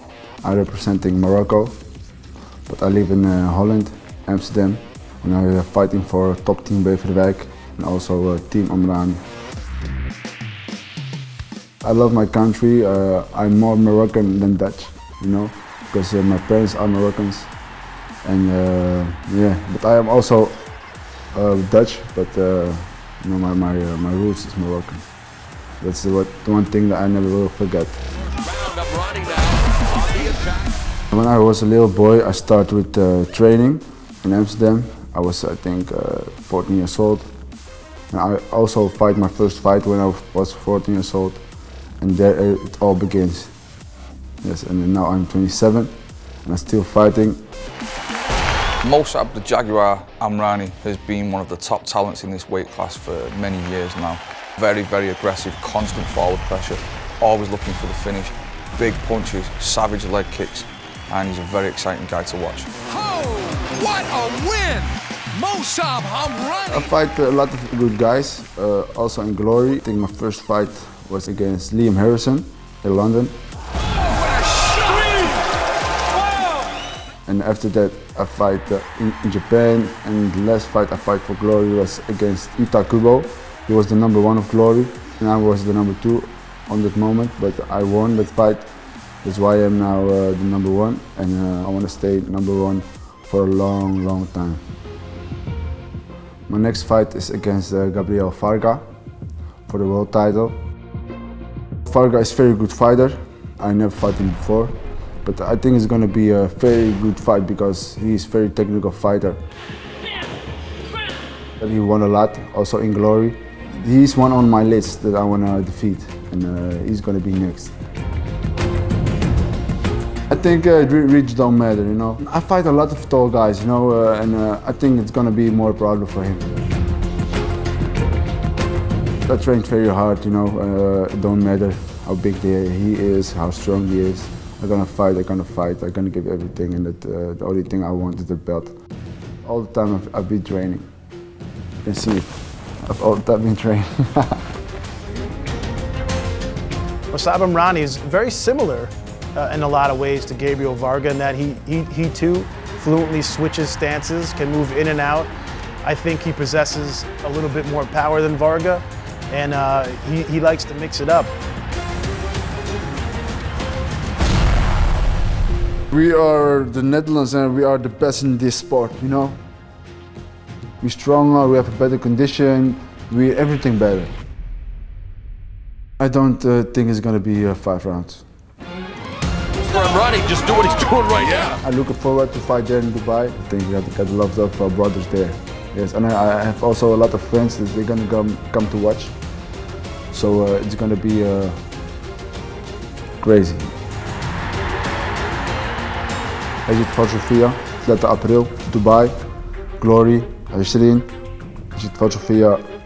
I'm representing Morocco, but I live in uh, Holland, Amsterdam, and I'm uh, fighting for top team Beverwijk and also uh, Team Amrani. I love my country. Uh, I'm more Moroccan than Dutch, you know, because uh, my parents are Moroccans, and uh, yeah. But I am also uh, Dutch, but you know, my my uh, my roots is Moroccan. That's the, what, the one thing that I never will forget. When I was a little boy, I started with uh, training in Amsterdam. I was, I think, uh, 14 years old. And I also fight my first fight when I was 14 years old, and there it all begins. Yes, and now I'm 27, and I'm still fighting. Mosab the Jaguar Amrani has been one of the top talents in this weight class for many years now. Very, very aggressive, constant forward pressure, always looking for the finish, big punches, savage leg kicks, and he's a very exciting guy to watch. Oh, what a win! Mosab I fight a lot of good guys, uh, also in Glory. I think my first fight was against Liam Harrison in London. And after that, I fight uh, in, in Japan. And the last fight I fight for Glory was against Yuta Kubo. He was the number one of Glory, and I was the number two on that moment. But I won that fight. That's why I'm now uh, the number one, and uh, I want to stay number one for a long, long time. My next fight is against uh, Gabriel Varga for the world title. Varga is a very good fighter. I never fought him before, but I think it's gonna be a very good fight because he's a very technical fighter. And he won a lot, also in glory. He's one on my list that I wanna defeat, and uh, he's gonna be next. I think uh, re- reach don't matter, you know. I fight a lot of tall guys, you know, uh, and uh, I think it's gonna be more problem for him. I trained very hard, you know. Uh, it don't matter how big he is, how strong he is. I'm gonna fight. I'm gonna fight. I'm gonna give everything, and that, uh, the only thing I want is the belt. All the time I've, I've been training. You can see. I've all the time been training. Mosab Amrani is very similar uh, in a lot of ways to Gabriel Varga in that he, he, he too fluently switches stances, can move in and out. I think he possesses a little bit more power than Varga, and uh, he, he likes to mix it up. We are the Netherlands, and we are the best in this sport. You know. We're stronger. We have a better condition. We everything better. I don't uh, think it's gonna be uh, five rounds. Hamrani, just do what he's doing right now. I'm looking forward to fight there in Dubai. I think we have got a lot of uh, brothers there. Yes, and I, I have also a lot of friends that they're gonna come come to watch. So uh, it's gonna be uh, crazy. أجي تفرجوا فيها. 3 أبريل دبي. جلوري 20 أجي تفرجوا فيها.